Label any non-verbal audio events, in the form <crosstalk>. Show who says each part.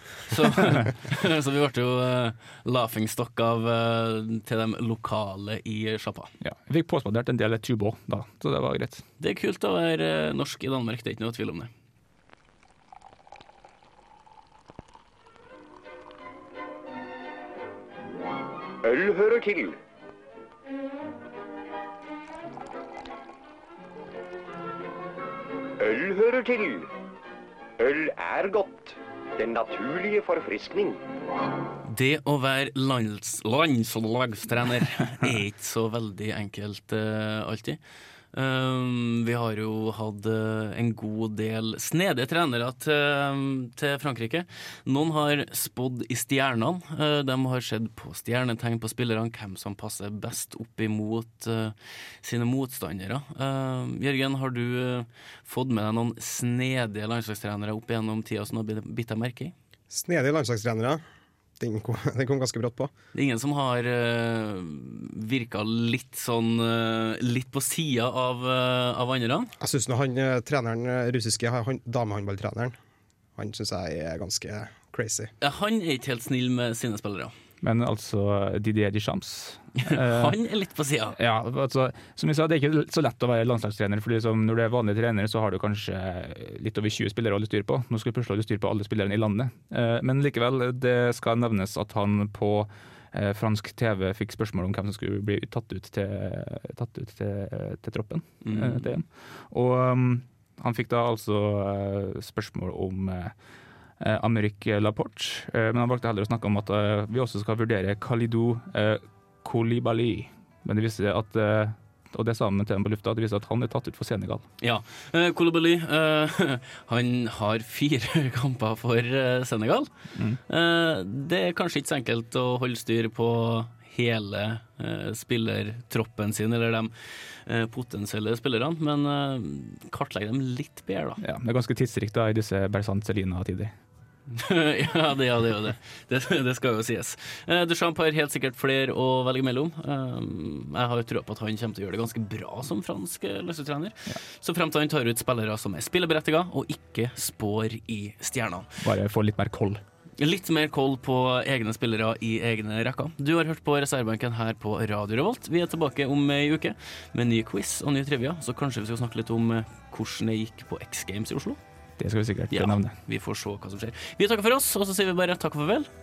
Speaker 1: Så, <laughs> så vi ble jo eh, laughingstock av eh, til de lokale i sjappa.
Speaker 2: Ja, vi fikk påspandert en del Tubo da, så det var greit.
Speaker 1: Det er kult å være eh, norsk i Danmark, det er ikke noe tvil om det.
Speaker 3: Øl hører til. Øl hører til. Øl er godt. Den naturlige forfriskning.
Speaker 1: Det å være lands, landslagstrener er ikke så veldig enkelt eh, alltid. Um, vi har jo hatt eh, en god del snedige trenere til, til Frankrike. Noen har spådd i stjernene. Eh, de har sett på stjernetegn på spillerne, hvem som passer best opp imot eh, sine motstandere. Eh, Jørgen, har du eh, fått med deg noen snedige landslagstrenere opp gjennom tida som du har bitt deg merke i?
Speaker 4: Snedige landslagstrenere. Den kom, <laughs> den kom ganske brått på.
Speaker 1: Det er ingen som har uh, virka litt sånn eh, Litt på sida av, eh, av andre?
Speaker 4: Jeg syns han eh, treneren, eh, russiske han, damehåndballtreneren, han syns jeg er ganske crazy.
Speaker 1: Ja, Eh, Han er ikke helt snill med sine spillere.
Speaker 2: Men altså Didier <laughs> Deschamps eh,
Speaker 1: Han er litt på sida.
Speaker 2: Ja, altså, som jeg sa, det er ikke så lett å være landslagstrener. Fordi som når du er vanlig trener, så har du kanskje litt over 20 spillere å holde styr på. Nå skal du plutselig holde styr på alle spillerne i landet. Eh, Men likevel, det skal nevnes at han på eh, fransk TV fikk spørsmål om hvem som skulle bli tatt ut til, tatt ut til, til troppen
Speaker 1: Mm.
Speaker 2: eh, til EM. Og um, han fikk da altså eh, spørsmål om eh, eh, Amerik Laporte, eh, men han valgte heller å snakke om at eh, vi også skal vurdere Kalidou eh, Kolibali. Men det viser at eh, og det sa han til ham på lufta, det viser at han er tatt ut for Senegal.
Speaker 1: Ja. Uh, Kolobali <laughs> han har fire <laughs> kamper for eh, Senegal.
Speaker 2: Mm.
Speaker 1: Eh, det er kanskje ikke så enkelt å holde styr på hele eh, spillertroppen sin, eller de eh, potensielle spillerne, men eh, kartlegg dem litt bedre, da.
Speaker 2: Ja, det er ganske tidsrikt da, i disse Berzant Celina-tider.
Speaker 1: <laughs> ja, det, ja, det er jo det. det. Det skal jo sies. Uh, Duchamp har helt sikkert flere å velge mellom. Eh, jeg har jo trua på at han kommer til å gjøre det ganske bra som fransk eh, løsetrener. Så frem til han tar ut spillere som er spilleberettiga, og ikke spår i stjernene.
Speaker 2: Bare få litt mer koll.
Speaker 1: Litt mer koll på egne spillere i egne rekker. Du har hørt på reservebenken her på Radio Revolt. Vi er tilbake om ei uke med ny quiz og ny trivia, så kanskje vi skal snakke litt om eh, hvordan det gikk på X Games i Oslo.
Speaker 2: Det skal vi sikkert
Speaker 1: Ja,
Speaker 2: nevne.
Speaker 1: vi får se hva som skjer. Vi takker for oss, og så sier vi bare takk og farvel.